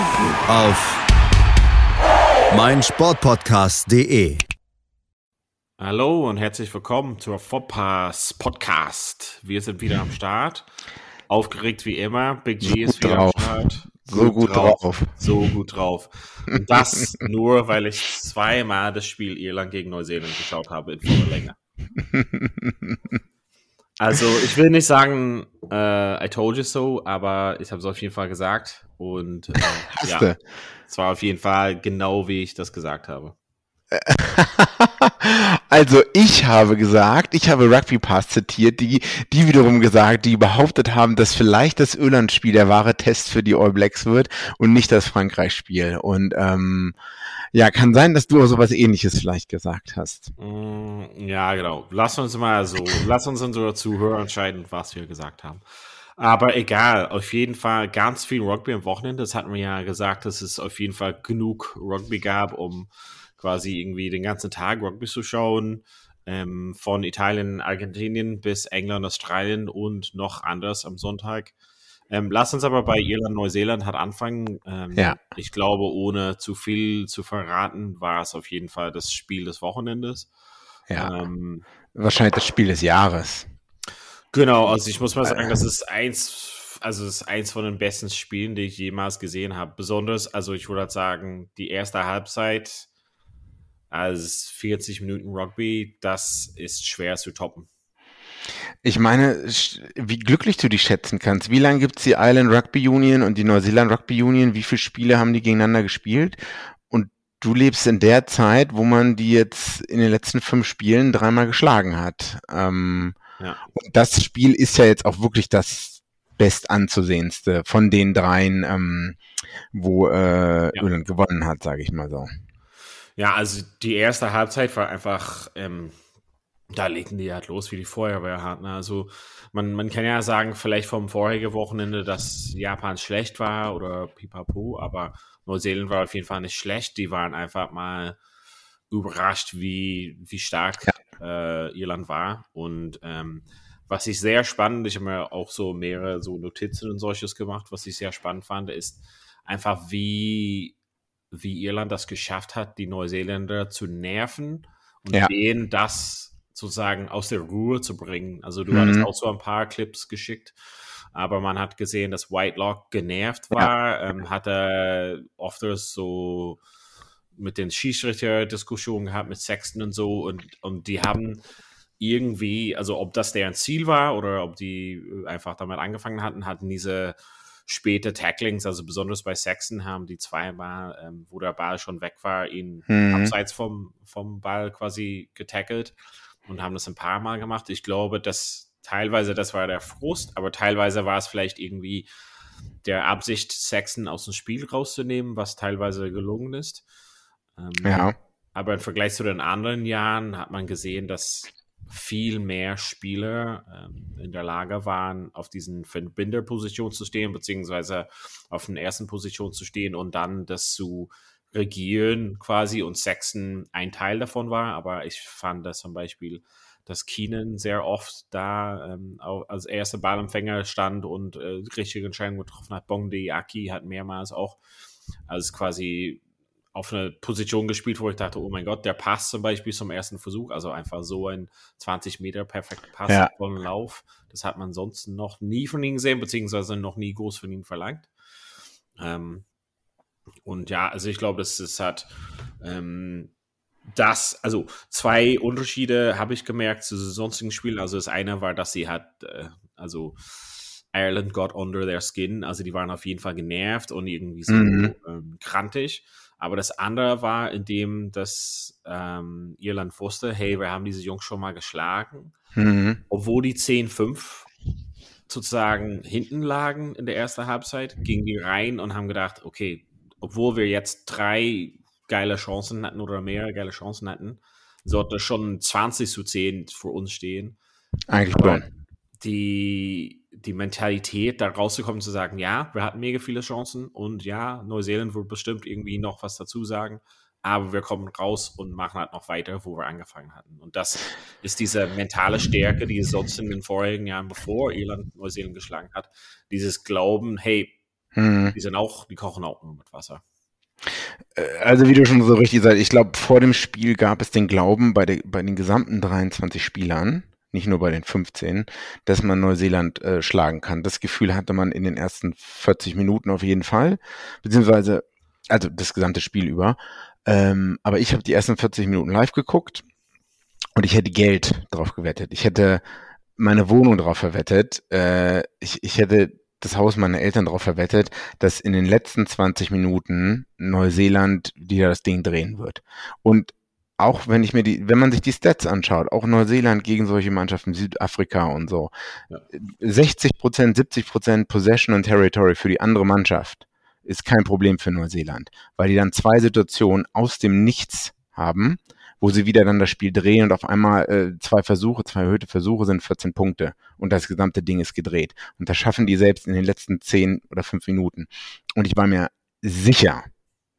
auf meinsportpodcast.de. Hallo und herzlich willkommen zur Vorpass Podcast. Wir sind wieder am Start. Aufgeregt wie immer. Big G ist wieder drauf. am Start. So gut drauf. So gut drauf. Und das nur, weil ich zweimal das Spiel Irland gegen Neuseeland geschaut habe in voller Länge. Also, ich will nicht sagen, äh, I told you so, aber ich habe es auf jeden Fall gesagt. Und äh, ja, es war auf jeden Fall genau, wie ich das gesagt habe. Also ich habe gesagt, ich habe Rugby Pass zitiert, die, die wiederum gesagt, die behauptet haben, dass vielleicht das Irland-Spiel der wahre Test für die All Blacks wird und nicht das Frankreich-Spiel. Und ähm, ja, kann sein, dass du auch sowas ähnliches vielleicht gesagt hast. Mm, Ja, genau. Lass uns mal so, lass uns unsere Zuhörer entscheiden, was wir gesagt haben. Aber egal, auf jeden Fall ganz viel Rugby am Wochenende. Das hatten wir ja gesagt, dass es auf jeden Fall genug Rugby gab, um quasi irgendwie den ganzen Tag Rugby zu schauen. Ähm, von Italien, Argentinien bis England, Australien und noch anders am Sonntag. Ähm, lass uns aber bei Irland, Neuseeland hat anfangen. Ähm, Ja. Ich glaube, ohne zu viel zu verraten, war es auf jeden Fall das Spiel des Wochenendes. Ja, Ähm, wahrscheinlich das Spiel des Jahres. genau, also ich muss mal sagen, das ist eins, also ist eins von den besten Spielen, die ich jemals gesehen habe. Besonders, also ich würde halt sagen, die erste Halbzeit, als 40 Minuten Rugby, das ist schwer zu toppen. Ich meine, wie glücklich du dich schätzen kannst. Wie lange gibt's die Island Rugby Union und die Neuseeland Rugby Union? Wie viele Spiele haben die gegeneinander gespielt? Und du lebst in der Zeit, wo man die jetzt in den letzten fünf Spielen dreimal geschlagen hat. Ähm, Ja. und das Spiel ist ja jetzt auch wirklich das best anzusehendste von den dreien, ähm, wo äh, Ja. Irland gewonnen hat, sage ich mal so. Ja, also die erste Halbzeit war einfach, ähm, da legten die halt los wie die Feuerwehr hatten. Also man, man kann ja sagen, vielleicht vom vorigen Wochenende, dass Japan schlecht war oder pipapo, aber Neuseeland war auf jeden Fall nicht schlecht. Die waren einfach mal überrascht, wie, wie stark äh, Irland war. Und ähm, was ich sehr spannend, ich habe mir auch so mehrere so Notizen und solches gemacht, was ich sehr spannend fand, ist einfach, wie, wie Irland das geschafft hat, die Neuseeländer zu nerven und Ja. denen das sozusagen aus der Ruhe zu bringen. Also du Mhm. hattest auch so ein paar Clips geschickt, aber man hat gesehen, dass Whitelock genervt war, ähm, hat er oft so mit den Schiedsrichter Diskussionen gehabt, mit Sexton und so und, und die haben irgendwie, also ob das deren Ziel war oder ob die einfach damit angefangen hatten, hatten diese späte Tacklings, also besonders bei Sexton haben die zweimal, ähm, wo der Ball schon weg war, ihn Mhm. abseits vom, vom Ball quasi getackelt und haben das ein paar Mal gemacht. Ich glaube, dass teilweise das war der Frust, aber teilweise war es vielleicht irgendwie der Absicht, Sexton aus dem Spiel rauszunehmen, was teilweise gelungen ist. Ähm, Ja. aber im Vergleich zu den anderen Jahren hat man gesehen, dass viel mehr Spieler ähm, in der Lage waren, auf diesen Verbinderposition zu stehen, beziehungsweise auf den ersten Position zu stehen und dann das zu regieren quasi und Sexton ein Teil davon war. Aber ich fand dass zum Beispiel, dass Keenan sehr oft da ähm, als erster Ballempfänger stand und äh, richtige Entscheidungen getroffen hat. Bong Aki hat mehrmals auch als quasi auf eine Position gespielt, wo ich dachte, oh mein Gott, der Pass zum Beispiel zum ersten Versuch, also einfach so ein 20 Meter perfekter Pass Ja. von Lauf, das hat man sonst noch nie von ihm gesehen, beziehungsweise noch nie groß von ihm verlangt. Ähm, und ja, also ich glaube, das ist hat ähm, das, also zwei Unterschiede habe ich gemerkt zu sonstigen Spielen. Also das eine war, dass sie hat, äh, also Ireland got under their skin, also die waren auf jeden Fall genervt und irgendwie so Mhm. ähm, krantig. Aber das andere war, indem das ähm, Irland wusste, hey, wir haben diese Jungs schon mal geschlagen, Mhm. obwohl die 10-5 sozusagen hinten lagen in der ersten Halbzeit, gingen die rein und haben gedacht, okay, obwohl wir jetzt drei geile Chancen hatten oder mehr geile Chancen hatten, sollte schon 20 zu 10 für uns stehen. Eigentlich Aber die, die Mentalität, da rauszukommen, zu sagen, ja, wir hatten mega viele Chancen und ja, Neuseeland wird bestimmt irgendwie noch was dazu sagen, aber wir kommen raus und machen halt noch weiter, wo wir angefangen hatten. Und das ist diese mentale Stärke, die es sonst in den vorigen Jahren, bevor Irland Neuseeland geschlagen hat, dieses Glauben, hey, hm. die sind auch, die kochen auch nur mit Wasser. Äh, also wie du schon so richtig sagst, ich glaube, vor dem Spiel gab es den Glauben bei, der, bei den gesamten 23 Spielern, nicht nur bei den 15, dass man Neuseeland äh, schlagen kann. Das Gefühl hatte man in den ersten 40 Minuten auf jeden Fall, beziehungsweise also das gesamte Spiel über. Ähm, aber ich habe die ersten 40 Minuten live geguckt und ich hätte Geld drauf gewettet. Ich hätte meine Wohnung drauf verwettet. Äh, ich, ich hätte das Haus meiner Eltern darauf verwettet, dass in den letzten 20 Minuten Neuseeland wieder das Ding drehen wird. Und auch wenn ich mir die, wenn man sich die Stats anschaut, auch Neuseeland gegen solche Mannschaften, Südafrika und so, ja. 60 Prozent, 70 Prozent Possession und Territory für die andere Mannschaft ist kein Problem für Neuseeland, weil die dann zwei Situationen aus dem Nichts haben wo sie wieder dann das Spiel drehen und auf einmal äh, zwei Versuche, zwei erhöhte Versuche sind 14 Punkte und das gesamte Ding ist gedreht. Und das schaffen die selbst in den letzten 10 oder 5 Minuten. Und ich war mir sicher,